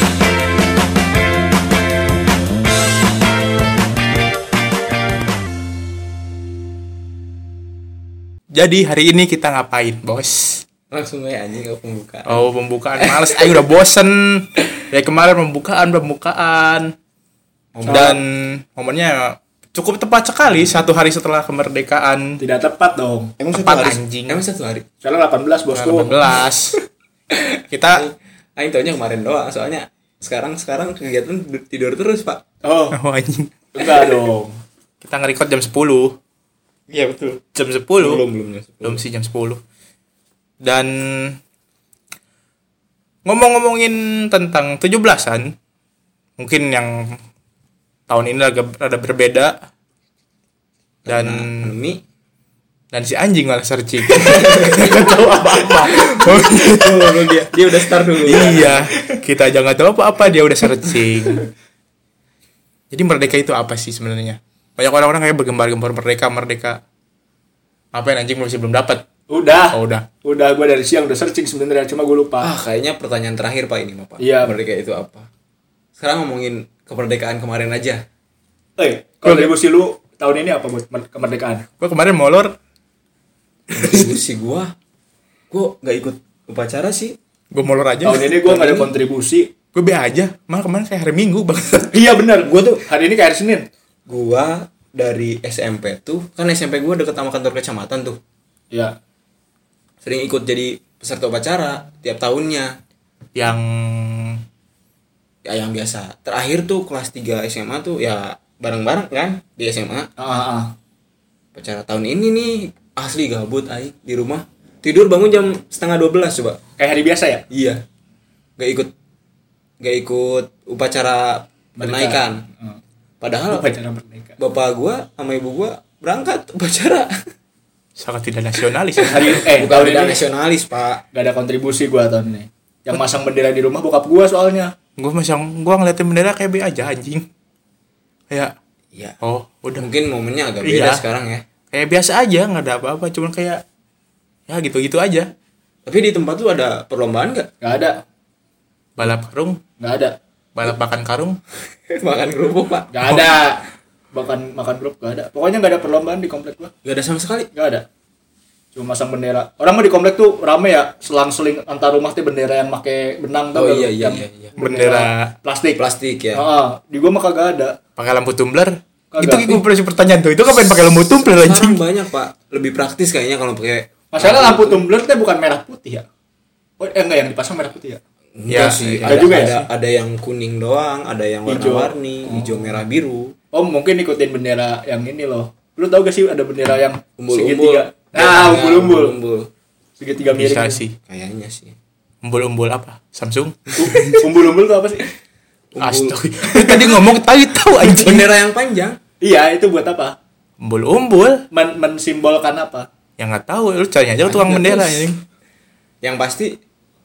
Jadi hari ini kita ngapain, Bos? langsung aja anjing ke pembukaan Oh, pembukaan males. Ayo udah bosen. Dari kemarin pembukaan, pembukaan. Dan momennya cukup tepat sekali satu hari setelah kemerdekaan Tidak tepat dong. emang tepat anjing emang satu hari Soalnya 18 bosku. 18. Kita Aing taunya Ah, kemarin doang soalnya sekarang sekarang kegiatan du- tidur terus pak Oh, oh, anjing. enggak dong. Kita nge-record jam 10. iya betul Jam 10. belum belum belum sih jam 10 dan ngomong-ngomongin tentang 17-an mungkin yang tahun ini agak rada berbeda Nah, dan ini dan si anjing malah searching Nggak tahu apa-apa dia dia udah start dulu iya kita aja nggak tahu apa-apa dia udah searching jadi merdeka itu apa sih sebenarnya banyak orang-orang kayak bergembar-gembar merdeka merdeka apa yang anjing masih belum dapat Udah. oh udah Udah gue dari siang udah searching sebenarnya cuma gue lupa. ah kayaknya pertanyaan terakhir pak ini mah pak Iya. merdeka itu apa sekarang ngomongin kemerdekaan kemarin aja Eh, kalau dari Gusi lu tahun ini apa buat mer- kemerdekaan? gua kemarin molor kontribusi gua gua nggak ikut upacara sih gue molor aja Tahun ini gue nggak ada kontribusi. gue be aja malah kemarin kayak hari minggu bang Iya benar, gue tuh hari ini kayak hari Senin. gua dari SMP tuh kan SMP gua deket sama kantor kecamatan tuh Iya. sering ikut jadi peserta upacara tiap tahunnya yang ya yang biasa terakhir tuh kelas 3 SMA tuh ya bareng-bareng kan di SMA Ah, ah, ah. pacara tahun ini nih asli gabut aing di rumah tidur bangun jam setengah 12 coba Kayak hari biasa ya? iya gak ikut gak ikut upacara penaikan Hmm. padahal Upacara merdeka. bapak gua sama ibu gua berangkat upacara sangat tidak nasionalis ya. Hari eh bukan tahun beda ini nasionalis pak nggak ada kontribusi gue tahun ini. Yang masang bendera di rumah bokap gue soalnya. gue masih gue ngeliatin bendera kayak be aja anjing kayak iya oh udah mungkin momennya agak Iya. beda sekarang ya kayak biasa aja nggak ada apa-apa cuman kayak ya gitu-gitu aja tapi di tempat lu ada perlombaan gak Nggak ada, balap karung nggak ada, balap makan karung makan kerupuk pak nggak ada. Bahkan makan grup nggak ada. Pokoknya nggak ada perlombaan di komplek gue. gak ada sama sekali Gak ada. Cuma masang bendera. Orang mah di komplek tuh rame ya, selang-seling antar rumah tuh bendera yang pakai benang Oh, tau gak lu? iya, iya, Yang iya, iya. Bendera. plastik. plastik ya Heeh, di gua mah kagak ada. pakai lampu tumbler Kagak. itu gue punya pertanyaan tuh itu kapan pakai lampu tumbler Sekarang anjing banyak pak Lebih praktis kayaknya kalau pakai Masalah lampu tumbler teh bukan merah putih ya. Oh, eh enggak yang dipasang merah putih ya. Ya, Enggak sih ada ada, juga ya ada, sih. ada yang kuning doang Ada yang Hijau. warna-warni Hijau, merah, biru Oh, mungkin ikutin bendera yang ini loh. Lu tau gak sih ada bendera yang Umbul-umbul Iya, segitiga? Nah, umbul-umbul. umbul Segitiga miring. bisa sih Kayaknya sih umbul-umbul apa Samsung U- Umbul-umbul tuh apa sih? Astaga, tadi ngomong tai tahu anjing. Bendera yang panjang Iya, itu buat apa? Umbul-umbul, Men mensimbolkan apa? yang Ya, nggak tahu lu cari aja lu tukang Ada bendera terus. anjing. Yang pasti